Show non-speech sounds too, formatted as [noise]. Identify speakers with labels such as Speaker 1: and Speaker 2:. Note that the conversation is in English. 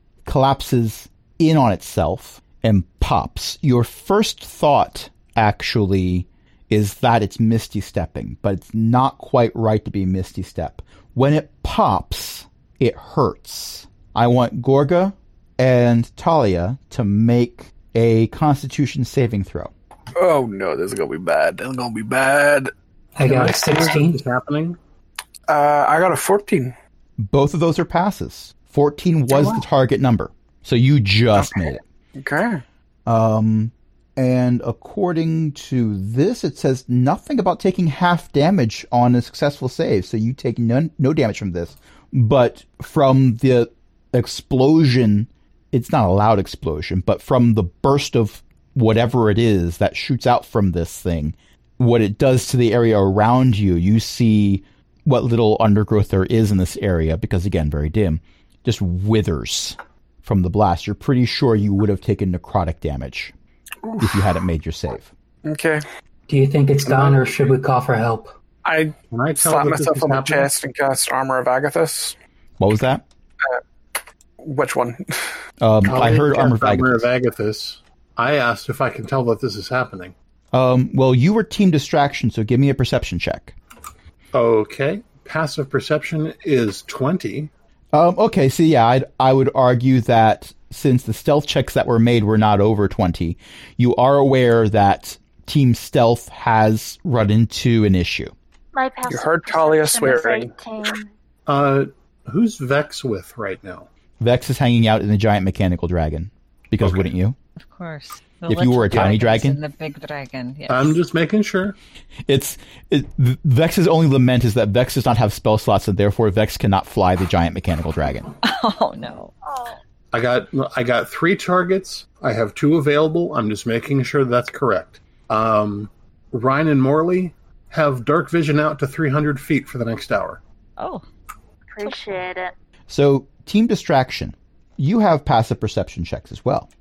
Speaker 1: collapses in on itself and pops. Your first thought actually is that it's misty stepping, but it's not quite right to be misty step. When it pops, it hurts. I want Gorga and Talia to make a constitution saving throw.
Speaker 2: Oh no, this is gonna be bad. This is gonna be bad.
Speaker 3: I got a sixteen.
Speaker 4: Is happening?
Speaker 2: Uh, I got a 14.
Speaker 1: Both of those are passes. 14 was the target number. So you just made it.
Speaker 2: Okay.
Speaker 1: Um, and according to this, it says nothing about taking half damage on a successful save. So you take none, no damage from this. But from the explosion, it's not a loud explosion, but from the burst of whatever it is that shoots out from this thing, what it does to the area around you, you see what little undergrowth there is in this area, because again, very dim, just withers from the blast, you're pretty sure you would have taken necrotic damage if you hadn't made your save.
Speaker 2: Okay.
Speaker 3: Do you think it's gone, or should we call for help?
Speaker 2: I
Speaker 4: Can I tell
Speaker 2: slap
Speaker 4: that this
Speaker 2: myself
Speaker 4: is
Speaker 2: on the
Speaker 4: happening?
Speaker 2: chest and cast Armor of Agathis.
Speaker 1: What was that?
Speaker 2: Which one?
Speaker 1: Um, I
Speaker 4: Talia
Speaker 1: heard
Speaker 4: cast
Speaker 1: armor of
Speaker 4: Armor
Speaker 1: Agathis.
Speaker 4: of Agathis. I asked if I can tell that this is happening.
Speaker 1: Um, well, you were team distraction, so give me a perception check.
Speaker 4: Okay. Passive perception is 20.
Speaker 1: Um, okay, so yeah, I'd, I would argue that since the stealth checks that were made were not over 20, you are aware that team stealth has run into an issue.
Speaker 5: My passive
Speaker 2: heard Talia
Speaker 5: perception is
Speaker 2: swearing.
Speaker 5: 18.
Speaker 4: Uh, who's Vex with right now?
Speaker 1: Vex is hanging out in the giant mechanical dragon, because
Speaker 4: Okay.
Speaker 1: wouldn't you?
Speaker 6: Of course. The
Speaker 1: If you were a
Speaker 6: little
Speaker 1: tiny
Speaker 6: dragons
Speaker 1: dragon?
Speaker 6: and the big dragon. Yes. [laughs]
Speaker 4: I'm just making sure.
Speaker 1: It's it, Vex's only lament is that Vex does not have spell slots, and therefore Vex cannot fly the giant mechanical dragon.
Speaker 6: Oh no.
Speaker 5: Oh,
Speaker 4: I got I got three targets. I have two available. I'm just making sure that's correct. Um, Ryan and Morley have dark vision out to 300 feet for the next hour.
Speaker 6: Oh.
Speaker 5: appreciate it.
Speaker 1: So, team distraction. You have passive perception checks as well,